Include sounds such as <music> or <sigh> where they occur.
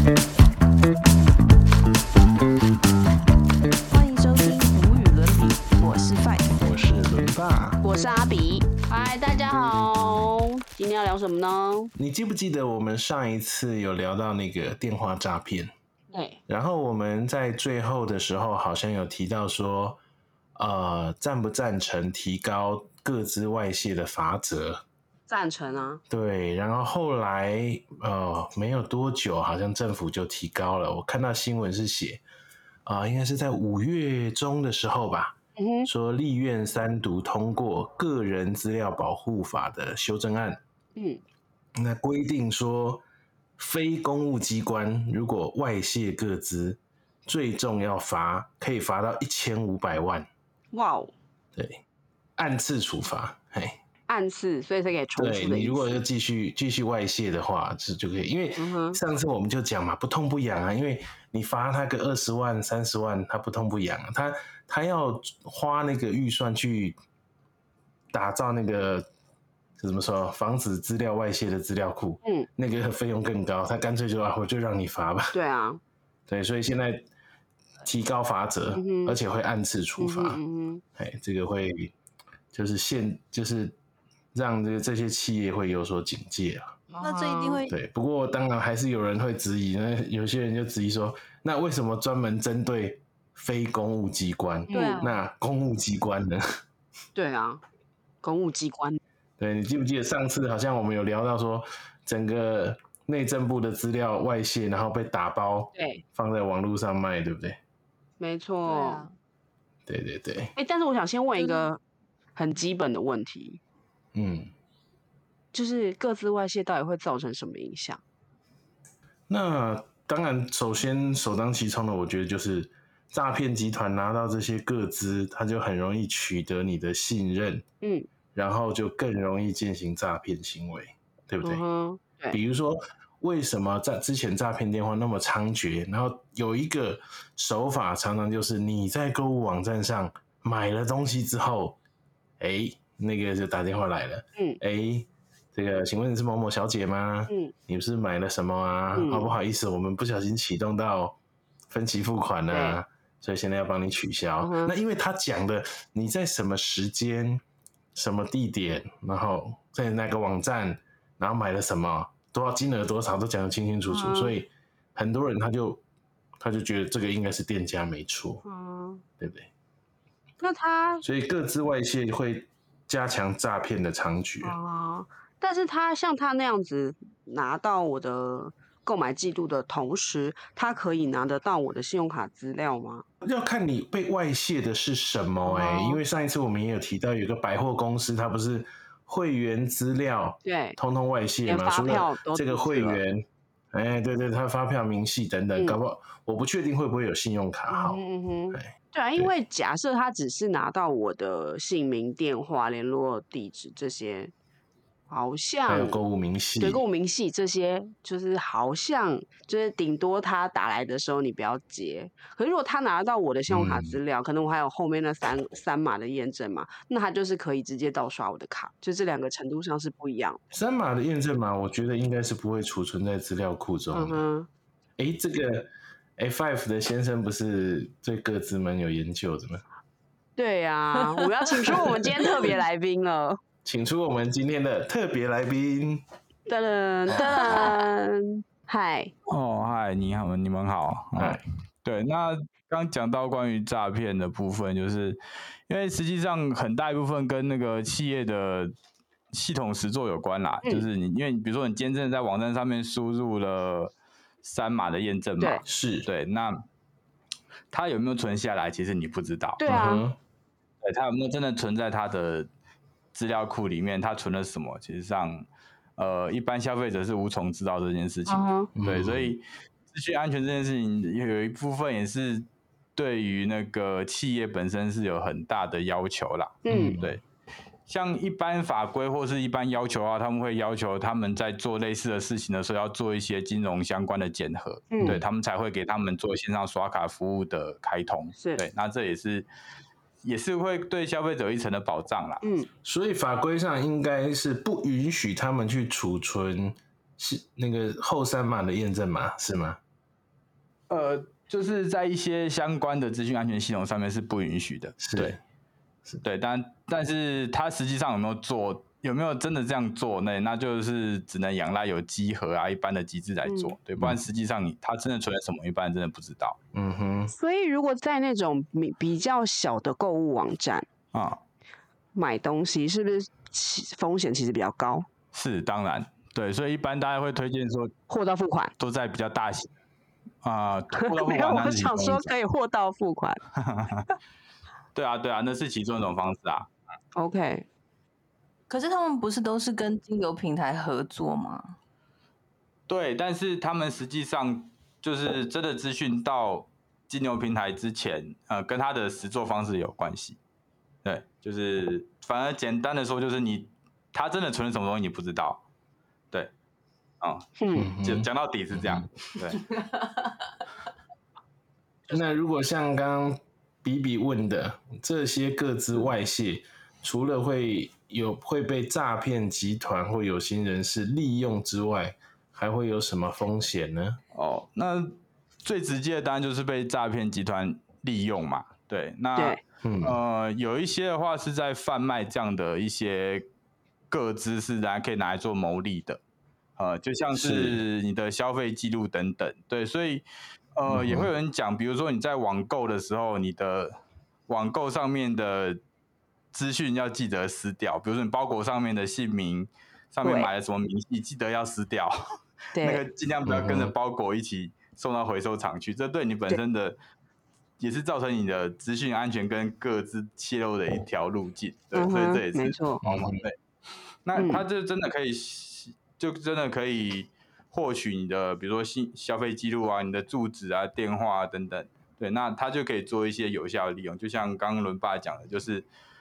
欢迎收听《无与伦比》，我是 Five，我是伦爸。我是阿比。嗨，大家好，今天要聊什么呢？你记不记得我们上一次有聊到那个电话诈骗？哎，然后我们在最后的时候好像有提到说，呃，赞不赞成提高各自外泄的罚则？赞成啊，对，然后后来呃没有多久，好像政府就提高了。我看到新闻是写，啊、应该是在五月中的时候吧，嗯哼，说立院三读通过《个人资料保护法》的修正案，嗯，那规定说，非公务机关如果外泄个资，最重要罚可以罚到一千五百万，哇哦，对，按次处罚。哎，暗示，所以才给重对复的你意如果思。要继续继续外泄的话，是就可以，因为嗯哼上次我们就讲嘛，不痛不痒啊，因为你罚他个二十万、三十万，他不痛不痒啊，他他要花那个预算去打造那个。怎么说？防止资料外泄的资料库，嗯，那个费用更高，他干脆就啊，我就让你罚吧。对啊，对，所以现在提高罚则，嗯哼而且会按次处嗯罚。哼嗯哎，这个会就是限，就是让这这些企业会有所警戒啊。哼，那这一定哦会对，不过当然还是有人会质疑，那有些人就质疑说，那为什么专门针对非公务机关？对啊那公务机关呢？ <laughs> 对啊，公务机关，对你记不记得上次好像我们有聊到说，整个内政部的资料外泄，然后被打包对，放在网络上卖，对不对？没错。对哎、啊，对对对，但是我想先问一真的，个很基本的问题，嗯。就是各自外泄到底会造成什么影响？那当然，首先首当其冲的，我觉得就是诈骗集团拿到这些个资，他就很容易取得你的信任，嗯，然后就更容易进行诈骗行为，对不对？嗯哼，对，比如说，为什么在之前诈骗电话那么猖獗？然后有一个手法，常常就是你在购物网站上买了东西之后，哎，那个就打电话来了，嗯哎，这个请问你是某某小姐吗？嗯，你是买了什么啊？嗯哦，不好意思，我们不小心启动到分期付款啊，所以现在要帮你取消。嗯哼那因为他讲的你在什么时间、什么地点，然后在哪个网站，然后买了什么，多少金额多少都讲得清清楚楚，嗯所以很多人他就他就觉得这个应该是店家没错，嗯，对不对？那他所以各自外泄会加强诈骗的猖獗。啊哦，但是他像他那样子拿到我的购买记录的同时，他可以拿得到我的信用卡资料吗？要看你被外泄的是什么哎、哦因为上一次我们也有提到，有一个百货公司，它不是会员资料对，通通外泄连嘛，发除了票都这个出去会了员，哎，对对，他发票明细等等，嗯搞不好我不确定会不会有信用卡号，嗯哼嗯哼对，对啊，因对为假设他只是拿到我的姓名、电话、联络地址这些，好还像有购物明细，对购物明细这些，就是好像就是顶多他打来的时候你不要接。可是如果他拿到我的信用卡资嗯料，可能我还有后面那三三码的验证嘛，那他就是可以直接盗刷我的卡，就这两个程度上是不一样的。三码的验证码，我觉得应该是不会储存在资料库中嗯的。哼，哎、这个 F Five 的先生不是对各自们有研究的吗？对啊，我们要请出我们今天特 <laughs> 别来宾了，请出我们今天的特别来宾。噔噔噔，嗨，哦，嗨，你好，你们好。嗯嗨，对，那刚讲到关于诈骗的部分，就是因为实际上很大一部分跟那个企业的系统实作有关啦，嗯就是你因为你比如说你今天真的在网站上面输入了三码的验证码对，是，对，那它有没有存下来，其实你不知道。对嗯啊，哼。对，它有没有真的存在它的资料库里面？它存了什么？其实上，呃，一般消费者是无从知道这件事情的。嗯哼，嗯对，所以资讯安全这件事情有有一部分也是对于那个企业本身是有很大的要求啦。嗯对，像一般法规或是一般要求啊，他们会要求他们在做类似的事情的时候，要做一些金融相关的检核，嗯对他们才会给他们做线上刷卡服务的开通。是对，那这也是也是会对消费者有一层的保障啦。嗯，所以法规上应该是不允许他们去储存是那个后三码的验证码，是吗？呃，就是在一些相关的资讯安全系统上面是不允许的，是对，对，但但是它实际上有没有做，有没有真的这样做，那那就是只能仰赖有机核啊一般的机制来嗯做，对，不然实际上你它真的存在什么，一般人真的不知道嗯哼，所以如果在那种比比较小的购物网站啊、买东西，是不是其风险其实比较高？是当然，对，所以一般大家会推荐说货到付款，都在比较大型 <laughs> 啊，货到付没有，款那我是其想中一说种可以货到付款。对啊对啊，那是其中一种方式啊， OK，可是他们不是都是跟金流平台合作吗？对，但是他们实际上就是真的资讯到金牛平台之前，呃，跟他的实作方式有关系。对，就是反而简单的说，就是你他真的存了什么东西你不知道。对，啊、嗯，嗯讲哼。讲到底是这样。对，那如果像刚刚比比问的，这些各自外泄，除了会有会被诈骗集团或有心人士利用之外，还会有什么风险呢？哦，那最直接的当然就是被诈骗集团利用嘛。对，那对嗯，呃，有一些的话是在贩卖这样的一些个资，是拿可以拿来做牟利的，呃，就像是你的消费记录等等，对，所以呃，也会有人讲，比如说你在网购的时候，你的网购上面的资讯要记得撕掉，比如说你包裹上面的姓名，上面对买了什么明细，记得要撕掉。那个对，尽量不要跟着嗯哼包裹一起送到回收厂去，这对你本身的也是造成你的资讯安全跟各自泄露的一条路径。对，嗯所以哼这也是没错哦对，那嗯他就真的可以，就真的可以获取你的，比如说信消费记录啊、你的住址啊、电话啊等等。对，那他就可以做一些有效的利用，就像刚刚伦爸讲的，就是